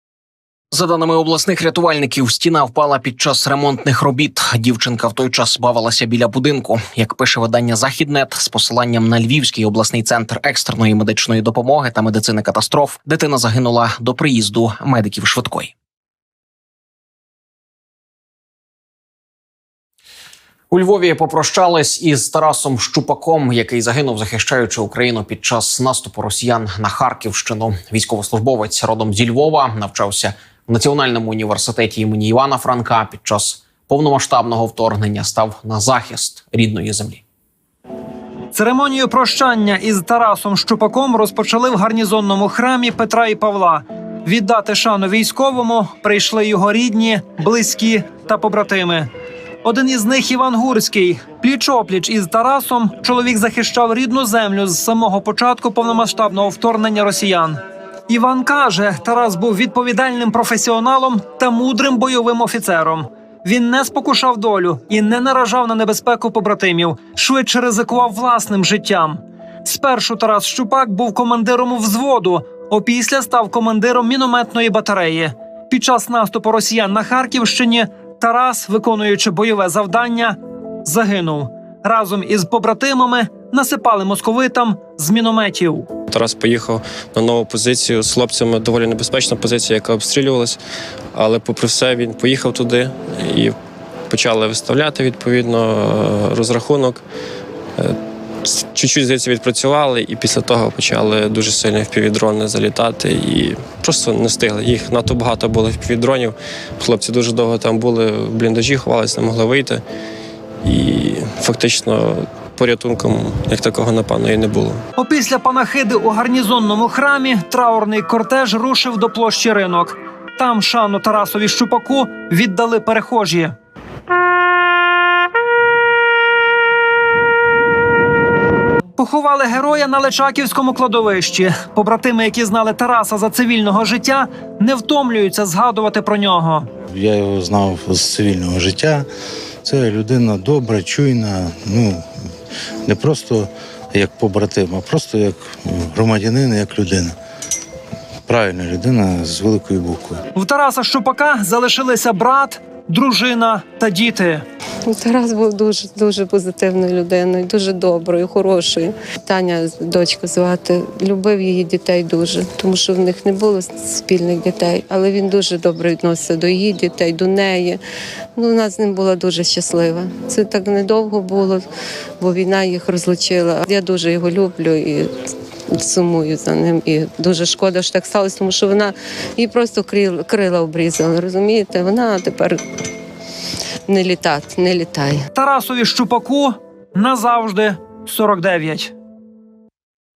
За даними обласних рятувальників, стіна впала під час ремонтних робіт. Дівчинка в той час бавилася біля будинку. Як пише видання Західнет з посиланням на Львівський обласний центр екстреної медичної допомоги та медицини катастроф, дитина загинула до приїзду медиків швидкої. У Львові попрощались із Тарасом Щупаком, який загинув, захищаючи Україну під час наступу росіян на Харківщину. Військовослужбовець родом зі Львова навчався в Національному університеті імені Івана Франка. Під час повномасштабного вторгнення став на захист рідної землі. Церемонію прощання із Тарасом Щупаком розпочали в гарнізонному храмі Петра і Павла. Віддати шану військовому прийшли його рідні, близькі та побратими. Один із них Іван Гурський. Пліч-опліч із Тарасом чоловік захищав рідну землю з самого початку повномасштабного вторгнення росіян. Іван каже, Тарас був відповідальним професіоналом та мудрим бойовим офіцером. Він не спокушав долю і не наражав на небезпеку побратимів, швидше ризикував власним життям. Спершу Тарас Щупак був командиром взводу, Опісля став командиром мінометної батареї. Під час наступу росіян на Харківщині Тарас, виконуючи бойове завдання, загинув. Разом із побратимами насипали московитам з мінометів. Тарас поїхав на нову позицію з хлопцями. Доволі небезпечна позиція, яка обстрілювалась. Але, попри все, він поїхав туди і почали виставляти відповідно е, розрахунок. Е, Чуть-чуть здається відпрацювали, і після того почали дуже сильно впівдрони залітати і просто не встигли. Їх надто багато було впівдронів. Хлопці дуже довго там були в бліндажі, ховалися, не могли вийти. І фактично порятунком як такого, напевно, і не було. Опісля панахиди у гарнізонному храмі траурний кортеж рушив до площі ринок. Там шану Тарасові Щупаку віддали перехожі. Поховали героя на Личаківському кладовищі. Побратими, які знали Тараса за цивільного життя, не втомлюються згадувати про нього. Я його знав з цивільного життя. Це людина добра, чуйна, ну не просто як побратим, а просто як громадянин, як людина. Правильна людина з великою буквою. В Тараса Щупака залишилися брат, дружина та діти. Тарас був дуже дуже позитивною людиною, дуже доброю, хорошою. Таня, дочка звати, любив її дітей дуже, тому що в них не було спільних дітей, але він дуже добре відносився до її дітей, до неї. Ну, вона з ним була дуже щаслива. Це так недовго було, бо війна їх розлучила. Я дуже його люблю і сумую за ним. І дуже шкода, що так сталося, тому що вона їй просто крила обрізала. Розумієте? Вона тепер не літати, не літає. Тарасові Щупаку назавжди 49.